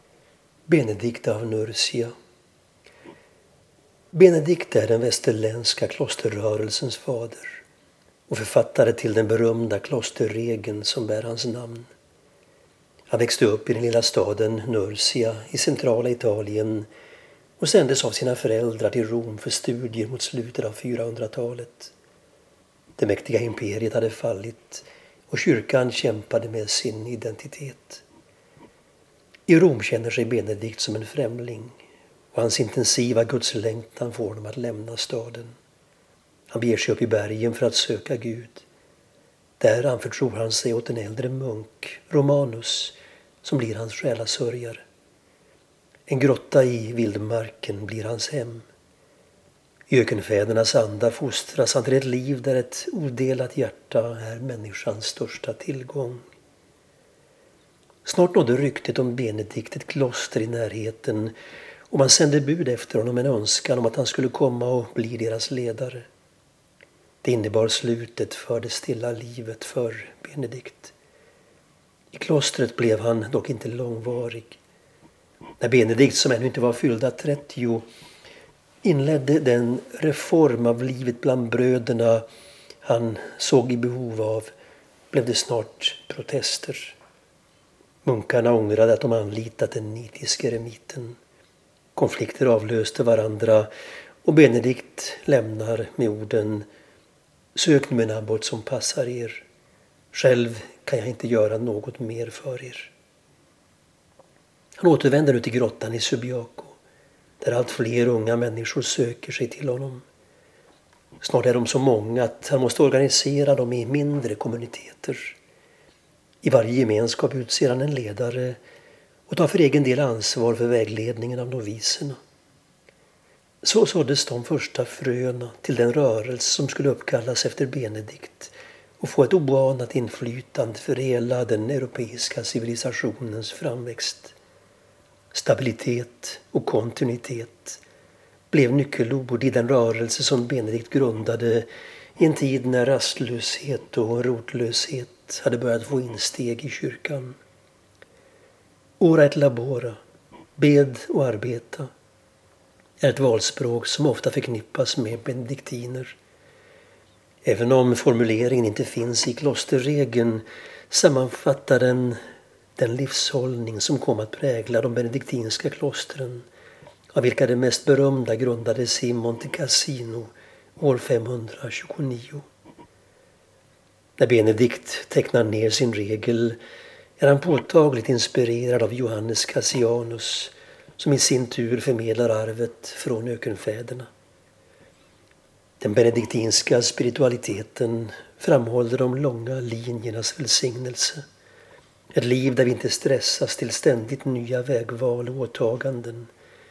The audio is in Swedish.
Benedikt av Nursia. Benedikt är den västerländska klosterrörelsens fader och författare till den berömda klosterregeln som bär hans namn. Han växte upp i den lilla staden Nursia i centrala Italien och sändes av sina föräldrar till Rom för studier mot slutet av 400-talet. Det mäktiga imperiet hade fallit och kyrkan kämpade med sin identitet. I Rom känner sig Benedikt som en främling och hans intensiva gudslängtan får honom att lämna staden. Han beger sig upp i bergen för att söka Gud. Där anförtror han sig åt en äldre munk, Romanus, som blir hans själasörjare. En grotta i vildmarken blir hans hem. I ökenfädernas anda fostras han till ett liv där ett odelat hjärta är människans största tillgång. Snart nådde ryktet om Benedikt ett kloster i närheten och man sände bud efter honom en önskan om att han skulle komma och bli deras ledare. Det innebar slutet för det stilla livet för Benedikt. I klostret blev han dock inte långvarig. När Benedikt, som ännu inte var fyllda 30, inledde den reform av livet bland bröderna han såg i behov av blev det snart protester. Munkarna ångrade att de anlitat den nitiske eremiten. Konflikter avlöste varandra och Benedikt lämnar med orden Sök nu en abbot som passar er. Själv kan jag inte göra något mer för er. Han återvänder nu till grottan i Subiaco där allt fler unga människor söker sig till honom. Snart är de så många att han måste organisera dem i mindre kommuniteter. I varje gemenskap utser han en ledare och tar för egen del ansvar för vägledningen av noviserna. Så såddes de första fröna till den rörelse som skulle uppkallas efter Benedikt och få ett oanat inflytande för hela den europeiska civilisationens framväxt. Stabilitet och kontinuitet blev nyckelord i den rörelse som Benedikt grundade i en tid när rastlöshet och rotlöshet hade börjat få insteg i kyrkan. Ora et labora, bed och arbeta, är ett valspråk som ofta förknippas med benediktiner. Även om formuleringen inte finns i klosterregeln sammanfattar den den livshållning som kom att prägla de benediktinska klostren av vilka det mest berömda grundades i Monte Cassino år 529. När Benedikt tecknar ner sin regel är han påtagligt inspirerad av Johannes Cassianus som i sin tur förmedlar arvet från ökenfäderna. Den benediktinska spiritualiteten framhåller de långa linjernas välsignelse ett liv där vi inte stressas till ständigt nya vägval och åtaganden